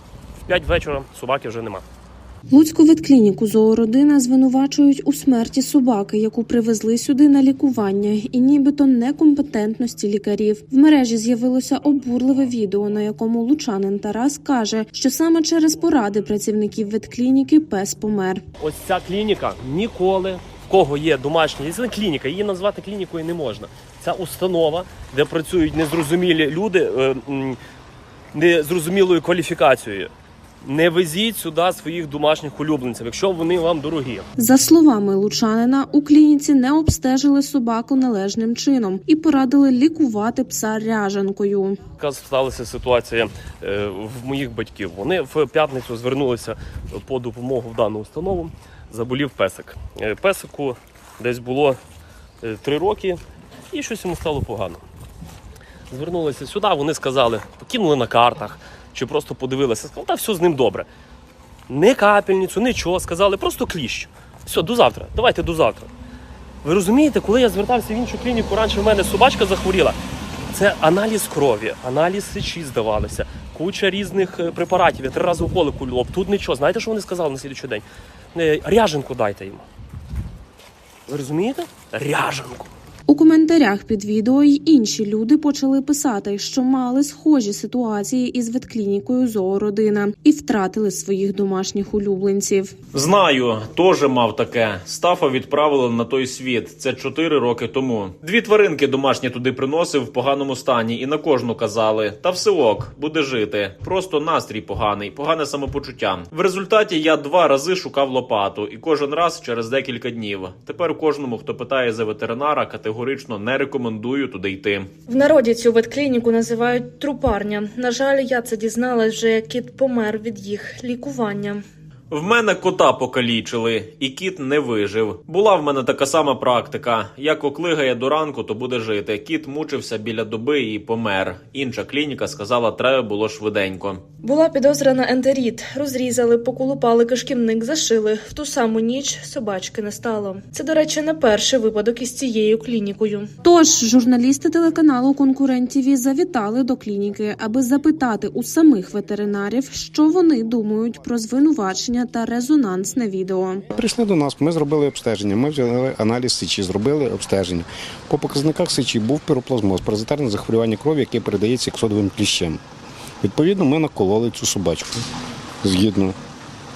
в 5 вечора собаки вже нема. Луцьку ветклініку зоородина звинувачують у смерті собаки, яку привезли сюди на лікування, і нібито некомпетентності лікарів. В мережі з'явилося обурливе відео, на якому лучанин Тарас каже, що саме через поради працівників ветклініки пес помер. Ось ця клініка ніколи, в кого є домашня, це клініка, її назвати клінікою не можна. Ця установа, де працюють незрозумілі люди е, незрозумілою кваліфікацією. Не везіть сюди своїх домашніх улюбленців, якщо вони вам дорогі. За словами лучанина, у клініці не обстежили собаку належним чином і порадили лікувати пса ряжанкою. Така сталася ситуація е, в моїх батьків. Вони в п'ятницю звернулися по допомогу в дану установу. Заболів песик. Е, Песику десь було три роки, і щось йому стало погано. Звернулися сюди, вони сказали, покинули на картах чи просто подивилися. Сказали, та все з ним добре. Не капельницю, нічого, сказали, просто кліщ. Все, до завтра. Давайте до завтра. Ви розумієте, коли я звертався в іншу клініку, раніше в мене собачка захворіла. Це аналіз крові, аналіз сечі здавалися, куча різних е, препаратів. Я три рази уколи кульов. Тут нічого. Знаєте, що вони сказали на слідчий день? Е, Ряженку дайте йому. Ви розумієте? Ряженку. У коментарях під відео й інші люди почали писати, що мали схожі ситуації із ветклінікою зоородина і втратили своїх домашніх улюбленців. Знаю, теж мав таке. Стафа відправили на той світ. Це 4 роки тому. Дві тваринки домашні туди приносив в поганому стані, і на кожну казали: та все ок, буде жити. Просто настрій поганий, погане самопочуття. В результаті я два рази шукав лопату, і кожен раз через декілька днів. Тепер кожному, хто питає за ветеринара, категорично не рекомендую туди йти. В народі цю ветклініку називають трупарня. На жаль, я це дізналась вже як кіт помер від їх лікування. В мене кота покалічили, і кіт не вижив. Була в мене така сама практика. Як оклигає до ранку, то буде жити. Кіт мучився біля доби і помер. Інша клініка сказала, треба було швиденько. Була підозра на ентеріт. Розрізали, поколупали кишківник, зашили. В ту саму ніч собачки не стало. Це, до речі, не перший випадок із цією клінікою. Тож журналісти телеканалу Конкурент ТІВІ завітали до клініки, аби запитати у самих ветеринарів, що вони думають про звинувачення та резонансне відео. Прийшли до нас, ми зробили обстеження. Ми взяли аналіз сечі, зробили обстеження. По показниках сечі був піроплазмоз, паразитарне захворювання крові, яке передається ксодовим кліщем. Відповідно, ми накололи цю собачку згідно